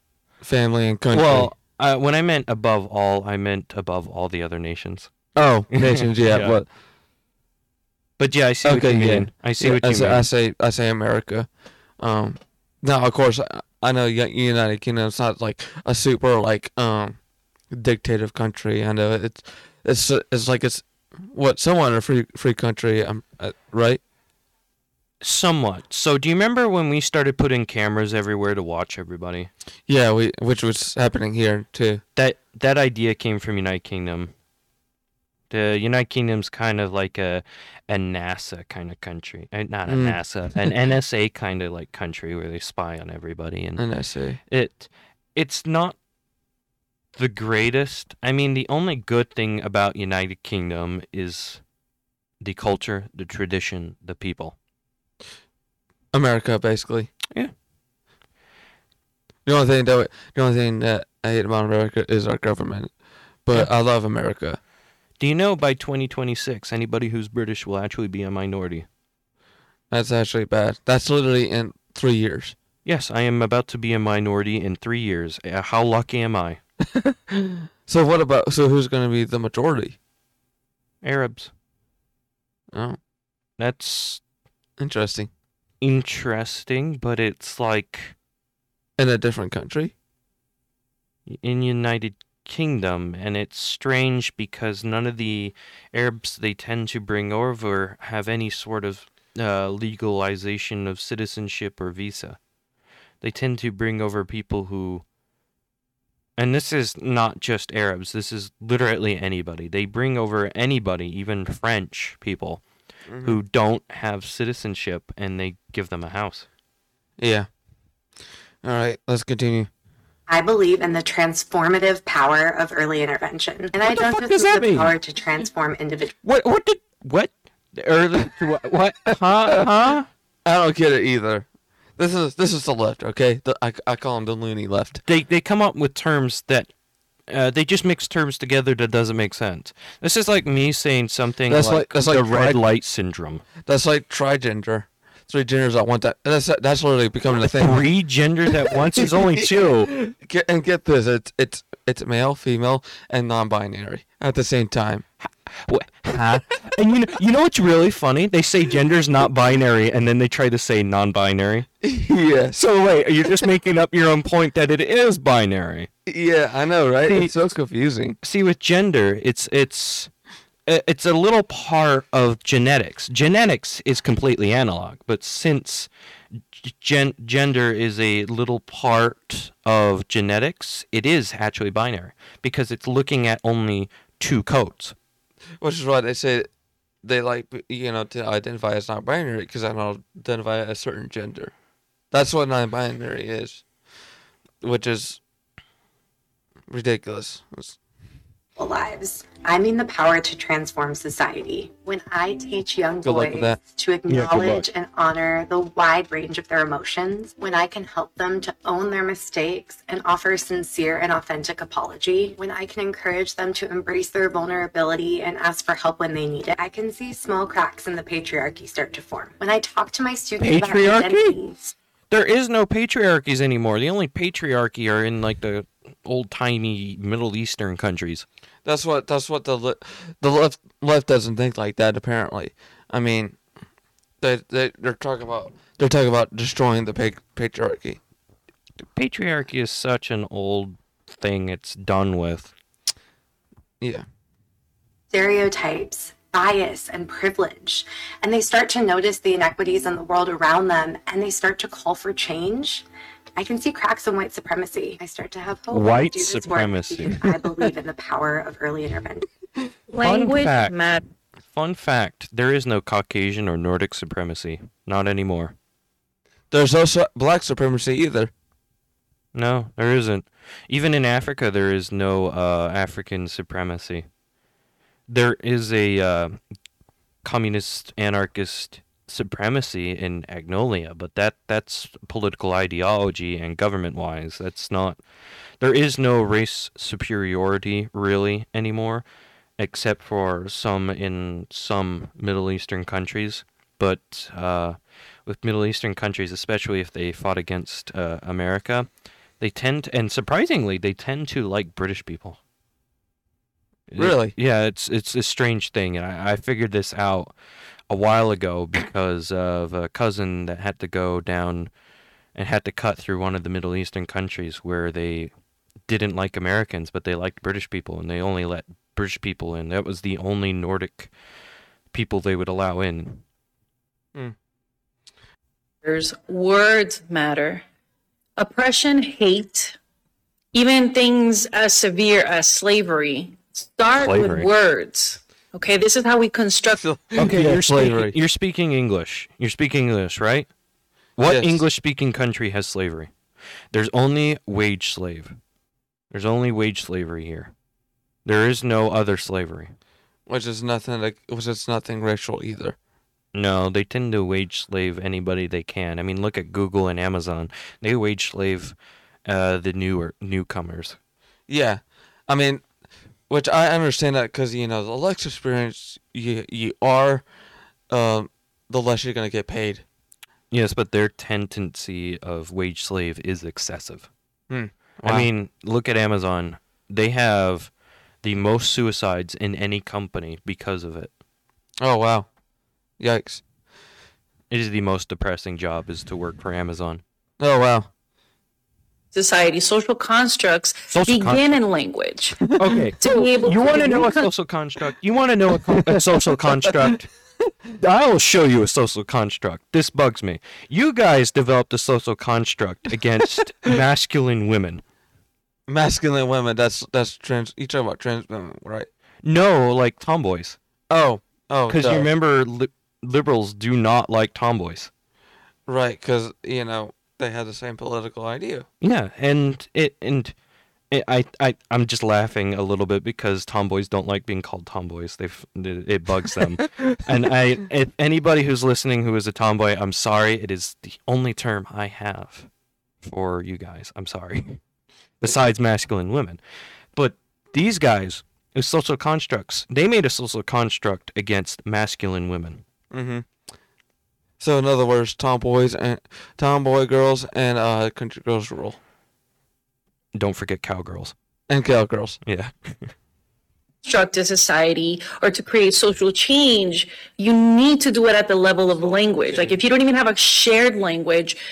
family and country. Well, uh, when I meant above all, I meant above all the other nations. oh, nations. Yeah, Yeah. but But yeah, I see Okay, what you yeah. mean. I see yeah, what I you say, mean. I say I say America. Um, now of course I, I know United Kingdom is not like a super like um dictative country. I know it's it's it's like it's what somewhat a free free country. Um, uh, right? Somewhat. So, do you remember when we started putting cameras everywhere to watch everybody? Yeah, we which was happening here too. that that idea came from United Kingdom. The United Kingdom's kind of like a a NASA kind of country, uh, not a Mm. NASA, an NSA kind of like country where they spy on everybody, and And I it it's not the greatest. I mean, the only good thing about United Kingdom is the culture, the tradition, the people. America basically. Yeah. The only thing that the only thing that I hate about America is our government, but I love America. Do you know by 2026 anybody who's British will actually be a minority? That's actually bad. That's literally in three years. Yes, I am about to be a minority in three years. Uh, How lucky am I? So what about so who's going to be the majority? Arabs. Oh, That's interesting. interesting, but it's like In a different country. in United Kingdom, and it's strange because none of the Arabs they tend to bring over have any sort of uh, legalization of citizenship or visa. They tend to bring over people who, and this is not just Arabs. This is literally anybody. They bring over anybody, even French people, who don't have citizenship, and they give them a house. Yeah. All right, let's continue. I believe in the transformative power of early intervention, and I don't fuck just does mean that the mean? power to transform individuals. What? What did? What? Early? What? what? Huh? Huh? I don't get it either. This is this is the left, okay? The, I I call them the loony left. They they come up with terms that. Uh, they just mix terms together that doesn't make sense. This is like me saying something That's like, like- that's like the red tri- light syndrome. That's like trigender. Three genders at one time. That's that's literally becoming a thing. Three genders at once is only two. Get, and get this, it's it's it's male, female, and non-binary at the same time. Huh? And you know, you know what's really funny? They say gender's not binary, and then they try to say non-binary. Yeah. So wait, are you're just making up your own point that it is binary. Yeah, I know, right? See- It's so confusing. see with gender it's it's Uh, it's a little part of genetics genetics is completely analog but since gen- gender is a little part of genetics it is actually binary because it's looking at only two codes Which is why they say they like you know to identify as not binary because I don't identify a certain gender. That's what non-binary is, which is ridiculous. It's- lives. I mean the power to transform society. When I teach young Good boys to acknowledge and honor the wide range of their emotions, when I can help them to own their mistakes and offer sincere and authentic apology, when I can encourage them to embrace their vulnerability and ask for help when they need it, I can see small cracks in the patriarchy start to form. When I talk to my students about Patriarchy? identities, There is no patriarchies anymore. The only patriarchy are in like the old timey Middle Eastern countries. That's what that's what the li- the left left doesn't think like that. Apparently, I mean, they they they're talking about they're talking about destroying the pa- patriarchy. Patriarchy is such an old thing. It's done with. Yeah, stereotypes, bias, and privilege. And they start to notice the inequities in the world around them and they start to call for change. I can see cracks in white supremacy. I start to have hope. when I White do this work supremacy. I believe in the power of early intervention. Language fact. matters. Fun fact: there is no Caucasian or Nordic supremacy. Not anymore. there's no su- black supremacy either. No, there isn't. Even in Africa, there is no uh, African supremacy. There is a uh, communist anarchist supremacy in Agnolia, but that that's political ideology and government wise. That's not. There is no race superiority really anymore, except for some in some Middle Eastern countries. But uh, with Middle Eastern countries, especially if they fought against uh, America, they tend to, and surprisingly, they tend to like British people. It- Really? yeah, it's it's a strange thing, and I, I figured this out a while ago because of a cousin that had to go down and had to cut through one of the Middle Eastern countries where they didn't like Americans, but they liked British people, and they only let British people in. That was the only Nordic people they would allow in. Hmm. There's words matter. Oppression, hate, even things as severe as slavery start Slavery. with words. Okay, this is how we construct. Okay, Yeah, you're slavery. speaking, you're speaking English. You're speaking English, right? What Yes. English-speaking country has slavery? There's only wage slave. There's only wage slavery here. There is no other slavery. which is nothing like which is nothing racial either. No, they tend to wage slave anybody they can. I mean, look at Google and Amazon. They wage slave uh, the newer newcomers. Yeah, I mean, which I understand that because you know the less experience you you are, um, the less you're gonna get paid. Yes, but their tendency of wage slave is excessive. Wow. I mean, look at Amazon. They have the most suicides in any company because of it. oh wow, yikes! It is the most depressing job is to work for Amazon. Oh wow, society, social constructs Social begin in language. Okay. To be able you to want to know a recon- social construct? You want to know a, co- a social construct? I will show you a social construct. This bugs me. You guys developed a social construct against masculine women. masculine women. That's that's trans. You talking about trans women, right? No, like tomboys. Oh oh, Because duh. you remember li- liberals do not like tomboys. right? Because you know they had the same political idea. Yeah, and it and it, I I I'm just laughing a little bit because tomboys don't like being called tomboys. They it bugs them. and I if anybody who's listening who is a tomboy, I'm sorry. It is the only term I have for you guys. I'm sorry. Besides masculine women, but these guys, social constructs, they made a social construct against masculine women. Mm-hmm. So in other words, tomboys and tomboy girls and uh country girls rule Don't forget cowgirls. and cowgirls. Yeah. construct a society or to create social change, you need to do it at the level of language. Like if you don't even have a shared language,